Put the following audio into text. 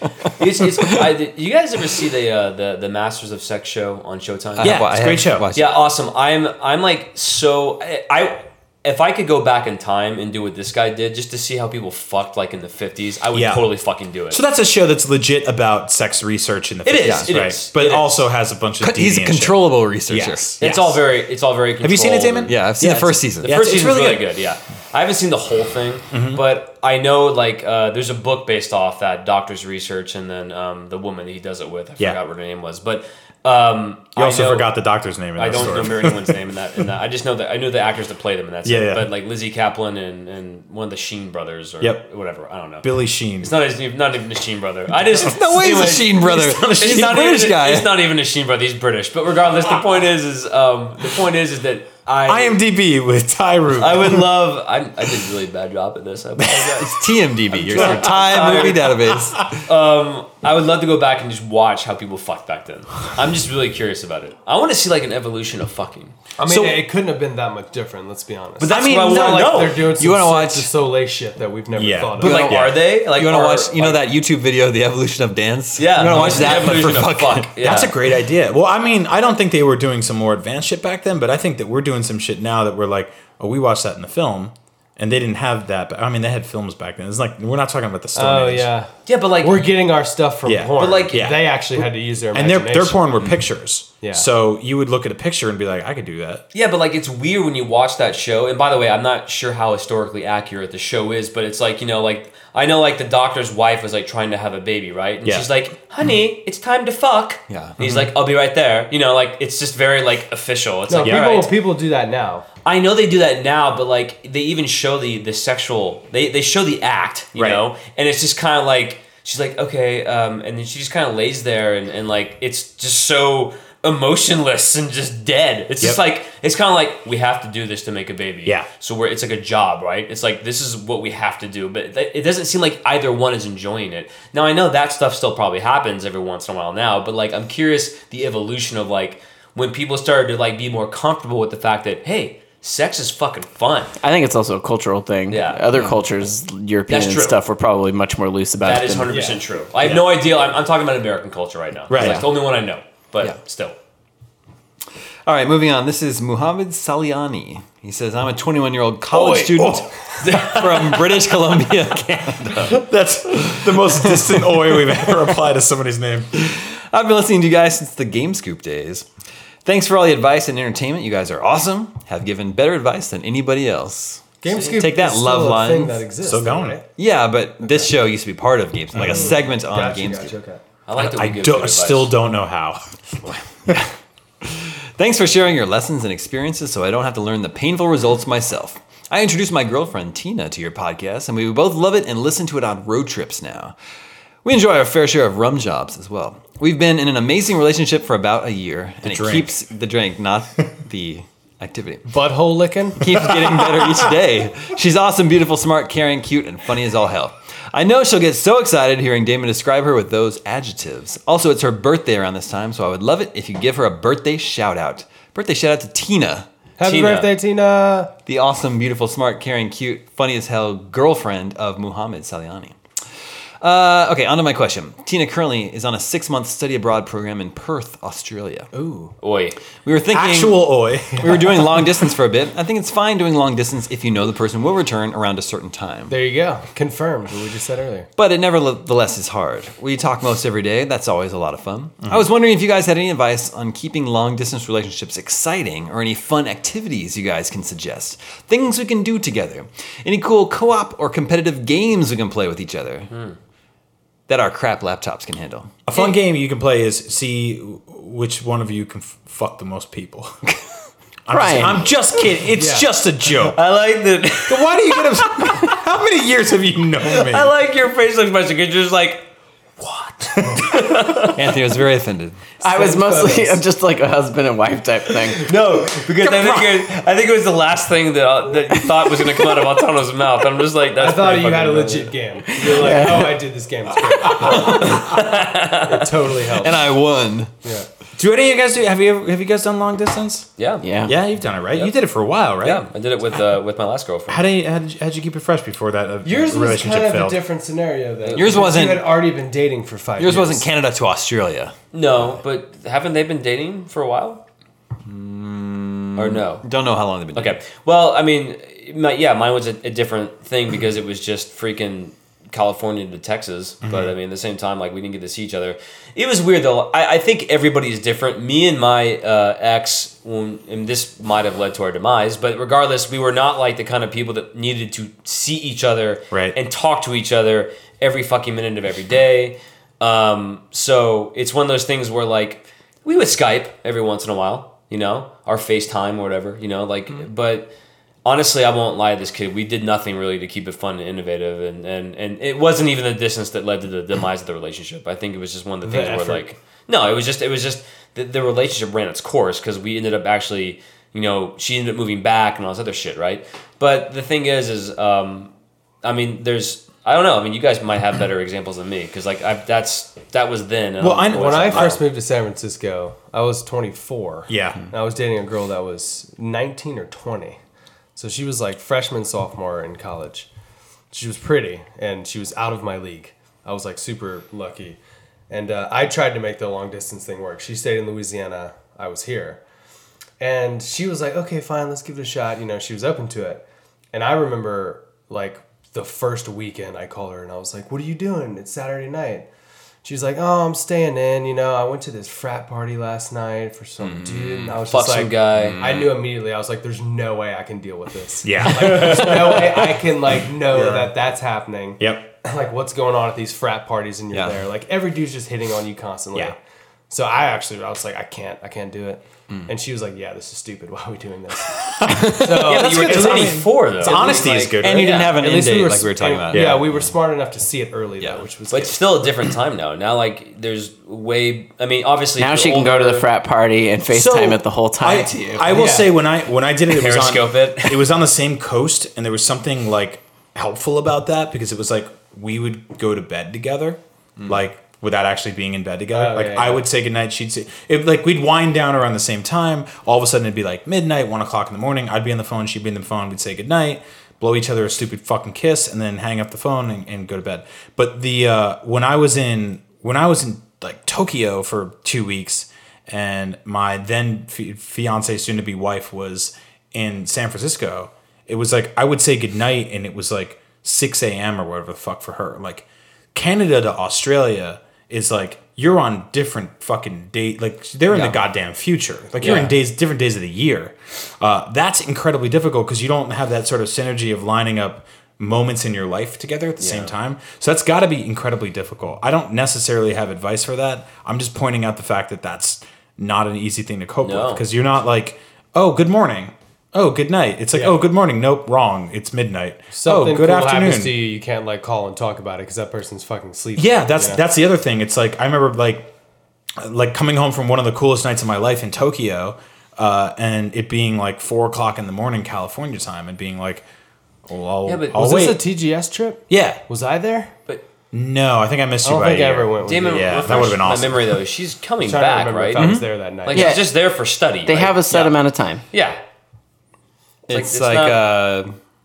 It's, it's, I, you guys ever see the, uh, the the Masters of Sex show on Showtime? Yeah, Well, I it's a great have show. watched- yeah, awesome. I'm I'm like so I, I if I could go back in time and do what this guy did just to see how people fucked like in the 50s, I would Yeah. totally fucking do it. So that's a show that's legit about sex research in the It is, 50s, it right? is, But it is. also has a bunch He's of a deviant shit. controllable researcher. Yes. it's all very it's all very Have you seen it, controlled Damon? and- Yeah, I've seen the first it's- season. The yeah, first it's, it's season's really Mm-hmm. really good. Yeah, I haven't seen the whole thing, but I know like uh, there's a book based off that doctor's research, and then um, the woman he does it with. I Yeah. forgot what her name was, but Um, You also I know, forgot the doctor's name in that I don't story. remember anyone's name in that, in that. I just know that I knew the actors that play them, and that's Yeah, it. yeah. But like Lizzie Kaplan and, and one of the Sheen brothers or Yep. whatever. I don't know. Billy Sheen. It's not his name, not even a Sheen brother. I just No way he's a anyway, Sheen brother. He's It's a not British even, It's guy. not even a Sheen brother. He's British. But regardless, the point is, is um, the point is, is that I IMDb with Tyru. I would love. I, I did a really bad job at this. I apologize. It's TMDB, your trying- time movie database. um, I would love to go back and just watch how people fucked back then. I'm just really curious about it. I want to see like an evolution of fucking. I mean, So- it couldn't have been that much different. Let's be honest. But that's I mean, what I no, want. Like, no. they're doing some You wanna so- watch- just so late shit that we've never Yeah. thought But of. like, Yeah. are they? Like, You want to are- watch, you know, that YouTube video, The Evolution of Dance? Yeah, You want to watch The that, but for Evolution of fucking. Fuck, yeah. That's a great idea. Well, I mean, I don't think they were doing some more advanced shit back then, but I think that we're doing some shit now that we're like, oh, we watched that in the film, and they didn't have that. But I mean, they had films back then. It's like we're not talking about the Stone oh Age. yeah, Yeah, but like we're getting our stuff from Yeah. porn. But, like, yeah. they actually had to use their And their imagination. their porn were Mm. pictures. Yeah. So you would look at a picture and be like, I could do that. Yeah, but like it's weird when you watch that show. And by the way, I'm not sure how historically accurate the show is, but it's like, you know, like I know like the doctor's wife was like trying to have a baby, right? And Yeah. she's like, "Honey, it's time to fuck." Yeah. And he's like, "I'll be right there." You know, like it's just very like official. It's No, like, people all right. people do that now. I know they do that now, but like they even show the the sexual. They they show the act, you Right. know, and it's just kind of like she's like, "Okay," um, and then she just kind of lays there, and and like it's just so emotionless and just dead. It's just Yep. like it's kind of like we have to do this to make a baby. Yeah. So we're it's like a job, right? It's like this is what we have to do, but th- it doesn't seem like either one is enjoying it. Now I know that stuff still probably happens every once in a while now, but like I'm curious the evolution of like when people started to like be more comfortable with the fact that hey, sex is fucking fun. I think it's also a cultural thing. Yeah. Other cultures, European That's and true. stuff, were probably much more loose about That it. is than- 100% true. I have no idea. I'm, I'm talking about American culture right now. It's, Right. like the only one I know, but Yeah. still. All right, moving on. This is Muhammad Saliani. He says, I'm a 21 year old college Oi. student oh." from British Columbia, Canada. That's the most distant oi we've ever applied to somebody's name. I've been listening to you guys since the Game Scoop days. Thanks for all the advice and entertainment. You guys are awesome. Have given better advice than anybody else. GameScoop Take that, is still love a lines. thing that exists. So going. right? Yeah, but this show used to be part of Games, like a segment on Mm. Gotcha, Gamescoop. gotcha, okay. I like that we I give don't, good advice. still don't know how. Thanks for sharing your lessons and experiences so I don't have to learn the painful results myself. I introduced my girlfriend Tina to your podcast, and we both love it and listen to it on road trips now. We enjoy our fair share of rum jobs as well. We've been in an amazing relationship for about a year, and it drink. keeps the drink, not the activity. Butthole licking. Keeps getting better each day. She's awesome, beautiful, smart, caring, cute, and funny as all hell. I know she'll get so excited hearing Damon describe her with those adjectives. Also, it's her birthday around this time, so I would love it if you give her a birthday shout out. Birthday shout out to Tina, Happy Tina. birthday, Tina. the awesome, beautiful, smart, caring, cute, funny as hell girlfriend of Muhammad Saliani. Uh, okay, on to my question. Tina currently is on a six month study abroad program in Perth, Australia. Oi. We were thinking. Actual oi. We were doing long distance for a bit. I think it's fine doing long distance if you know the person will return around a certain time. There you go. Confirmed what we just said earlier. But it nevertheless is hard. We talk most every day. That's always a lot of fun. Mm-hmm. I was wondering if you guys had any advice on keeping long distance relationships exciting or any fun activities you guys can suggest. Things we can do together. Any cool co op or competitive games we can play with each other Hmm. that our crap laptops can handle. A fun game you can play is see which one of you can f- fuck the most people. I'm, Ryan. Just, I'm just kidding. It's Yeah. Uh, just a joke. I like that. But why do you get upset? How many years have you known me? I like your facial expression because you're just like, Anthony was very offended. I was Same mostly photos. just like a husband and wife type thing. no, because I think, it was, I think it was the last thing that, uh, that you thought was going to come out of Altano's mouth. I'm just like, that's I thought pretty you had a fucking bad. legit game. You're like, oh, I did this game. It's great. it totally helped. And I won. yeah. do any of you guys do? Have you ever, have you guys done long distance? Yeah. Yeah. Yeah, you've done it, right? You did it for a while, right? Yeah, I did it with uh, with my last girlfriend. How do you, how did you, how'd you keep it fresh before that uh, Yours was relationship kind of failed? a different scenario, though. Yours wasn't- You had already been dating for five. Yours years. wasn't Canada to Australia. No, but haven't they been dating for a while? Or no? Don't know how long they've been Okay. Well, I mean, my, yeah, mine was a, a different thing because it was just freaking California to Texas. But I mean, at the same time, like we didn't get to see each other. It was weird though. I, I think everybody's different. Me and my uh, ex, when, and this might have led to our demise. But regardless, we were not like the kind of people that needed to see each other Right. and talk to each other every fucking minute of every day. Um, so it's one of those things where like we would Skype every once in a while, you know, or FaceTime or whatever, you know, like, Mm-hmm. but honestly, I won't lie to this kid. We did nothing really to keep it fun and innovative. And, and, and it wasn't even the distance that led to the demise of the relationship. I think it was just one of the The things where effort. like, no, it was just, it was just the, the relationship ran its course because we ended up actually, you know, she ended up moving back and all this other shit. Right. But the thing is, is, um, I mean, there's, I don't know. I mean, you guys might have better examples than me because, like, I, that's that was then. and Well, I'm- what's I- when When I up now? first moved to San Francisco, I was 24. Yeah. And I was dating a girl that was 19 or 20. So she was like freshman, sophomore in college. She was pretty and she was out of my league. I was like super lucky. And uh, I tried to make the long distance thing work. She stayed in Louisiana, I was here. And she was like, okay, fine, let's give it a shot. You know, she was open to it. And I remember like the first weekend I called her and I was like, what are you doing? It's Saturday night. She's like, oh, I'm staying in. You know, I went to this frat party last night for some dude. And I was Fuck just Mm-hmm. some like, guy. I knew immediately. I was like, there's no way I can deal with this. Yeah. There's no way I can like know Yeah. that that's happening. yep. Like what's going on at these frat parties and you're Yeah. there. Like every dude's just hitting on you constantly. Yeah. So I actually I was like, I can't, I can't do it. And she was like, Yeah, this is stupid. Why are we doing this? so "Oh, Yeah, that's you were- good. It's at least- before though. Honesty like- is good. And right? you didn't Yeah, have an at end least date we were like we were talking about. Yeah, Yeah. we were smart enough to see it early Yeah. though, which was But good. it's still a different time now. Now, like, there's way. I mean, obviously, Now if she you're can go to the older- frat party and FaceTime So, it the whole time. to you. I, I will Yeah. say when I when I did it, it was Periscope on, it. was on the same coast, and there was something like helpful about that because it was like we would go to bed together, like without actually being in bed together. Mm. Oh, like yeah, I yeah. would say goodnight, she'd say it, like we'd wind down around the same time. All of a sudden, it'd be like midnight, one o'clock in the morning. I'd be on the phone, she'd be on the phone. We'd say goodnight. Blow each other a stupid fucking kiss and then hang up the phone and, and go to bed. But the uh, when I was in when I was in like Tokyo for two weeks, and my then fi- fiance, soon to be wife, was in San Francisco. It was like I would say goodnight, and it was like 6 a.m. or whatever the fuck for her. Like Canada to Australia is like you're on different fucking date. Like they're in the goddamn future. Like you're in days, different days of the year. Uh, that's incredibly difficult because you don't have that sort of synergy of lining up moments in your life together at the same time. So that's got to be incredibly difficult. I don't necessarily have advice for that. I'm just pointing out the fact that that's not an easy thing to cope No. with because you're not like, oh, good morning. Oh, good night. It's like, oh, good morning. Nope, wrong. It's midnight. Something oh, good cool afternoon. happens to you, you can't like call and talk about it because that person's fucking sleeping. Yeah, that's you know? that's the other thing. It's like I remember like like coming home from one of the coolest nights of my life in Tokyo, uh, and it being like four o'clock in the morning California time, and being like, well, I'll, Yeah, but I'll was oh, wait. this a TGS trip? yeah, Was I there? But no, I think I missed I you. don't by a think I year. ever went with Damon, you. Yeah, that refresh would've been awesome. My memory though, she's coming trying back, to remember right? if I was there that night. Like Yeah. she's just there for study. They like- have a set yeah. amount of time. Yeah, It's, it's like not- uh,